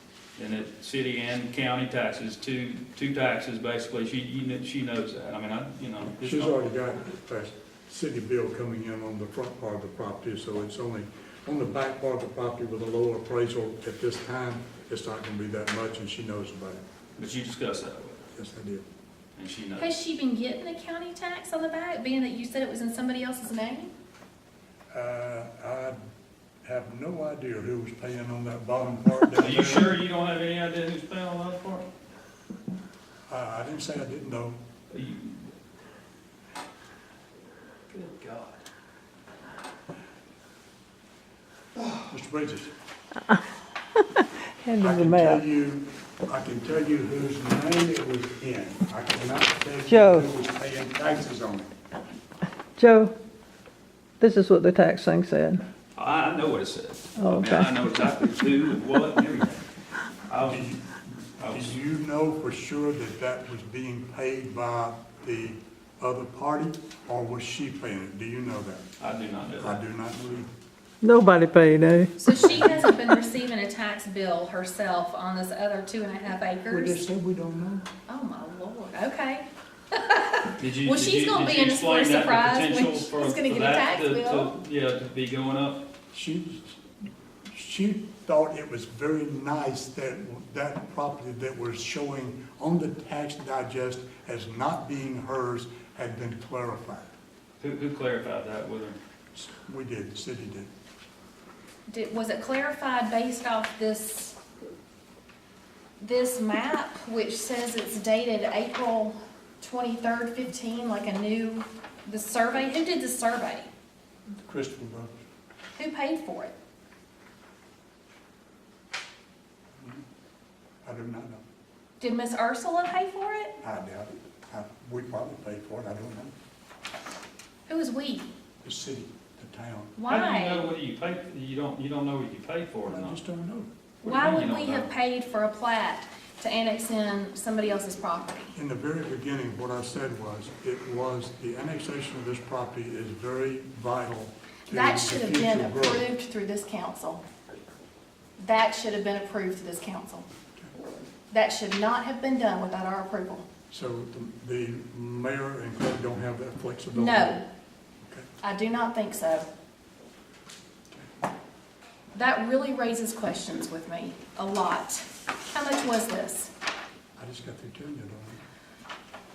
And that city and county taxes, two, two taxes, basically, she, you kn she knows that, I mean, I, you know. it's She's not- already got a city bill coming in on the front part of the property, so it's only, on the back part of the property with a lower appraisal at this time, it's not gonna be that much, and she knows about it. But you discussed that with her, Yes, I did. and she knows. Has she been getting the county tax on the back, being that you said it was in somebody else's name? Uh, I have no idea who was paying on that bottom part down Are you there. sure you don't have any idea who's paying all that part? I, I didn't say I didn't know. You- Good God. Mr. Bridges? Hand I him the can tell map. you, I can tell you whose name it was in. I cannot tell you Joe. who was paying taxes on it. Joe, this is what the tax thing said. I I know what it says. I Oh, mean, I okay. know exactly who and what and everything. I was, I was, Do you know for sure that that was being paid by the other party, or was she paying it? Do you know that? I do not know I that. do not believe. Nobody paid, eh? So she hasn't been receiving a tax bill herself on this other two and a half acres? said we don't know. Oh, my lord, okay. Did you, Well, did she's you, gonna did be you in a explain sort of that, surprise the when potential she's for, gonna for get a that tax to, to, bill. yeah, to be going up? She, she thought it was very nice that that property that was showing on the tax digest as not being hers had been clarified. Who, who clarified that with her? We did, the city did. Did, was it clarified based off this, this map, which says it's dated April twenty-third fifteen, like a new, the survey? Who did the survey? Christopher Brothers. Who paid for it? I do not know. Did Miss Ursula pay for it? I doubt it. I- We probably paid for it, I don't know. Who is we? The city, the town. How do you know Why? whether you paid, you don't, you don't know what you paid for or I not? just don't know. What do you Why mean you would don't we have know? paid for a plat to annex in somebody else's property? In the very beginning, what I said was, it was, the annexation of this property is very vital to That the should have been future growth. approved through this council. That should have been approved through this council. That should not have been done without our approval. So the- the mayor and clerk don't have that flexibility? No, Okay. I do not think so. That really raises questions with me, a lot. How much was this? I just got through telling you, don't